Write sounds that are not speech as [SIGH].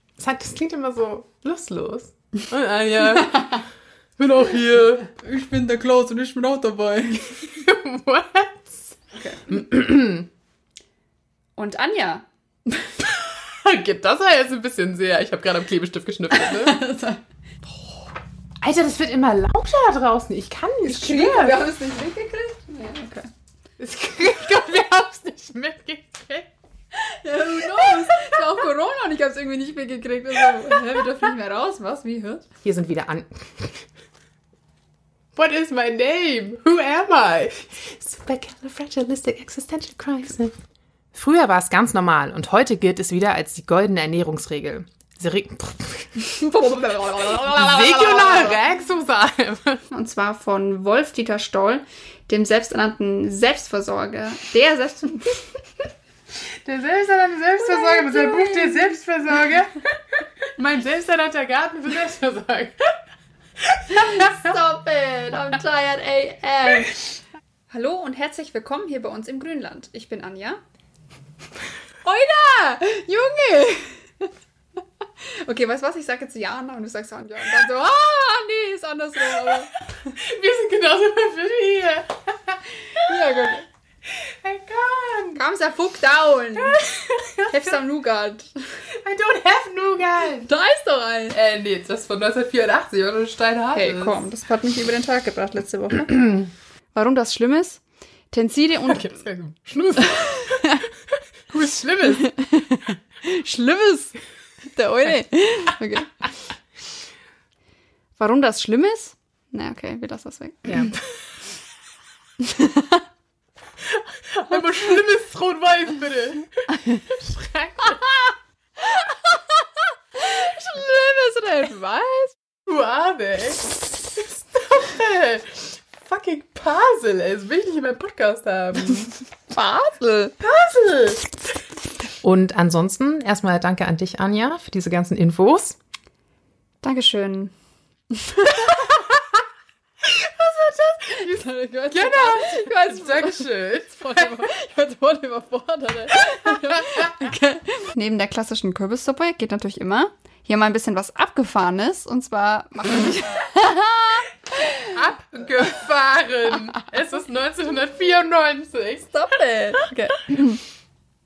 Das, hat, das klingt immer so lustlos. [LAUGHS] Und Anja. Ich bin auch hier. Ich bin der Klaus und ich bin auch dabei. What? Und Anja. Gibt das war jetzt ein bisschen sehr. Ich habe gerade am Klebestift geschnüffelt. Ne? [LAUGHS] Alter, das wird immer lauter da draußen. Ich kann nicht. Ich schwör. Wir haben es nicht mitgekriegt? Nee, okay. Es kriegt und wir haben es nicht mitgekriegt. Ja, who knows? Es war auch Corona und ich habe es irgendwie nicht mitgekriegt. Also, hä, wir dürfen nicht mehr raus. Was? Wie? Hä? Hier sind wieder an. What is my name? Who am I? Supercalifragilistic Existential Crisis. Früher war es ganz normal und heute gilt es wieder als die goldene Ernährungsregel. Sie reg- Regional Rex Und zwar von Wolf-Dieter Stoll, dem selbsternannten Selbstversorger. Der Selbst... Der selbsternannte Selbstversorger, das ist ein Buch der Selbstversorger. [LAUGHS] mein selbsternannter Garten für [LAUGHS] Selbstversorger. Stop it! I'm tired AM! Hallo und herzlich willkommen hier bei uns im Grünland. Ich bin Anja. Oida! Junge! Okay, weißt du was? Ich sage jetzt Jana und du sagst Anja. Und dann so, ah, nee, ist andersrum. Aber, Wir sind genauso verwirrt wie ihr. ja, gut. I can't. Calm the fuck down! Have some Nougat. I don't have Nougat. Da ist doch ein! Äh, nee, das ist von 1984, oder? Ein Steinhart. Hey, komm, das hat mich über den Tag gebracht letzte Woche. [CLEARS THROAT] Warum das schlimm ist? Tenside und Okay, das ist ja so. [LAUGHS] Schlimmes. Was Schlimmes. Schlimmes. Der Eule. Okay. Warum das schlimm ist? Na, okay, wir lassen das weg. [LAUGHS] Ja. Aber Schlimmes rot-weiß, bitte. Schlimmes Red Weiß? Du Arme, ey. Stop it. Fucking Pasel, ey. Das will ich nicht in meinem Podcast haben. Basel. [LAUGHS] Pasel. Und ansonsten erstmal danke an dich, Anja, für diese ganzen Infos. Dankeschön. Was war das? Genau. Ich weiß, Dankeschön. [LAUGHS] ich war voll überfordert. okay. Neben der klassischen Kürbissuppe geht natürlich immer hier mal ein bisschen was Abgefahrenes. Und zwar machen wir Abgefahren. Es ist 1994. Doppel. Okay.